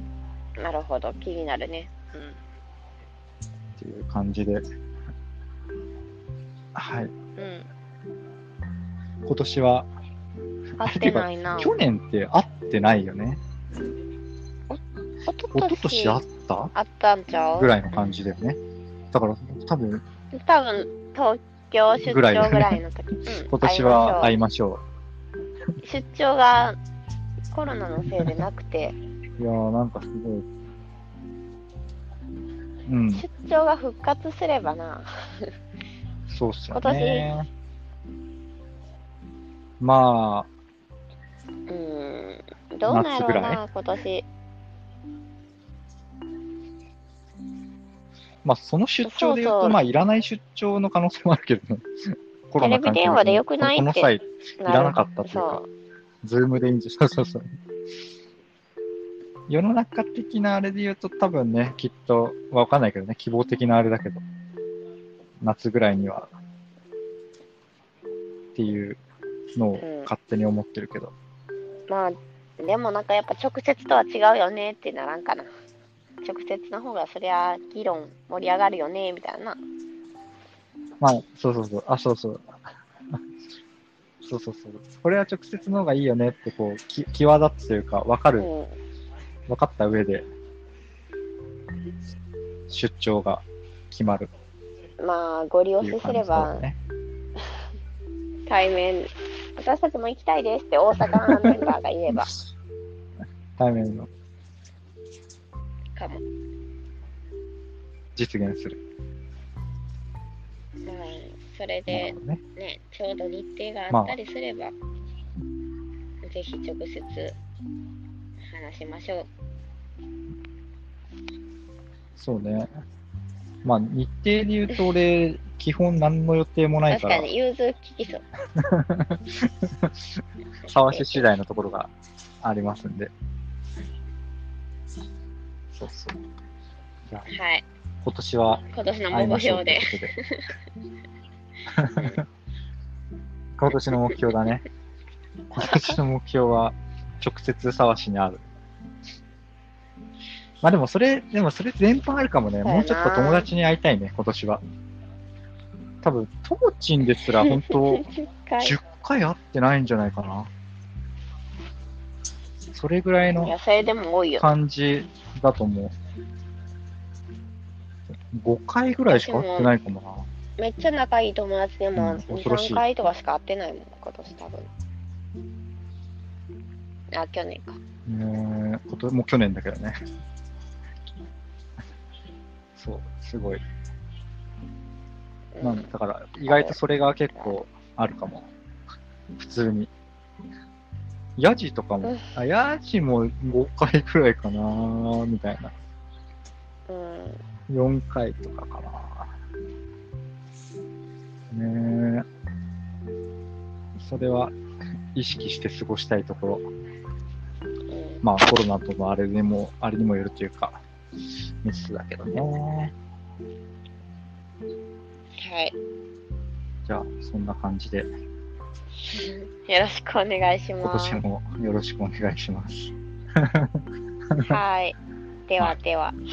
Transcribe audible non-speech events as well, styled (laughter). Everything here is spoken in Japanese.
なるほど。気になるね。うん。っていう感じで。はい。うん。今年は、会ってないな。去年って会ってないよね。おと一昨年会った？あったんちゃう？ぐらいの感じだよね。だから多分多分、東京出張ぐぐらいの時。うん (laughs) 今年は会いましょ出張がコロナのせいでなくて、う。いやーなんかすごい。うん、出張が復活すればな。そうっすよ今ね。まあ、うん。どうなんやろう夏ぐらな、今年。まあその出張で言うと、そうそうまあいらない出張の可能性もあるけどね。(laughs) コロナ関係テレビ電話でよくないってこの際、いならなかったっていうかそ、ズームでいいんじゃ、(laughs) そうそうそう。世の中的なあれで言うと多分ね、きっと、わかんないけどね、希望的なあれだけど、夏ぐらいには、っていうのをうん勝手に思ってるけど。まあ、でもなんかやっぱ直接とは違うよねってならんかな。直接の方がそりゃ議論盛り上がるよねみたいな。まあ、そうそうそう。あ、そうそう。(laughs) そうそうそう。これは直接の方がいいよねって、こう、き際立つというか、わかる、うん。分かった上で、出張が決まるまあ、ご利用すればね。対面、私たちも行きたいですって大阪のメンバーがいれば、(laughs) 対面のかも。実現する。まあ、それなでね。ね、ちょうど日程があったりすれば、ぜひ直接話しましょう。そうね。まあ、日程で言うと俺、基本何の予定もないか、確からに、融通聞きそう。(laughs) 沢し次第のところがありますんで。そうそう。じゃあ、はい。今年は今年の目標で。(laughs) 今年の目標だね。今年の目標は、直接沢しに会う。まあでもそれ、でもそれ全般あるかもね。もうちょっと友達に会いたいね、今年は。多分、ともちんですら本当、10回10回会ってないんじゃないかな。それぐらいの。感じだと思う。5回ぐらいしか会ってないかもめっちゃ仲いい友達でもうん2、恐ろしい3回とかしか会ってないもん、今年多分。あ、去年か。な。ねえもう去年だけどね。そう、すごい。うんなんだから、意外とそれが結構あるかも。普通に。ヤジとかもうん、あ、ヤジも5回くらいかなみたいな。うん。4回とかかな。ねえ。それは意識して過ごしたいところ。うんまあコロナとのあれにも、あれにもよるというか、ミスだけどね。はい。じゃあ、そんな感じで、よろしくお願いし今ます。年もよろしくお願いします。はい。ではでは。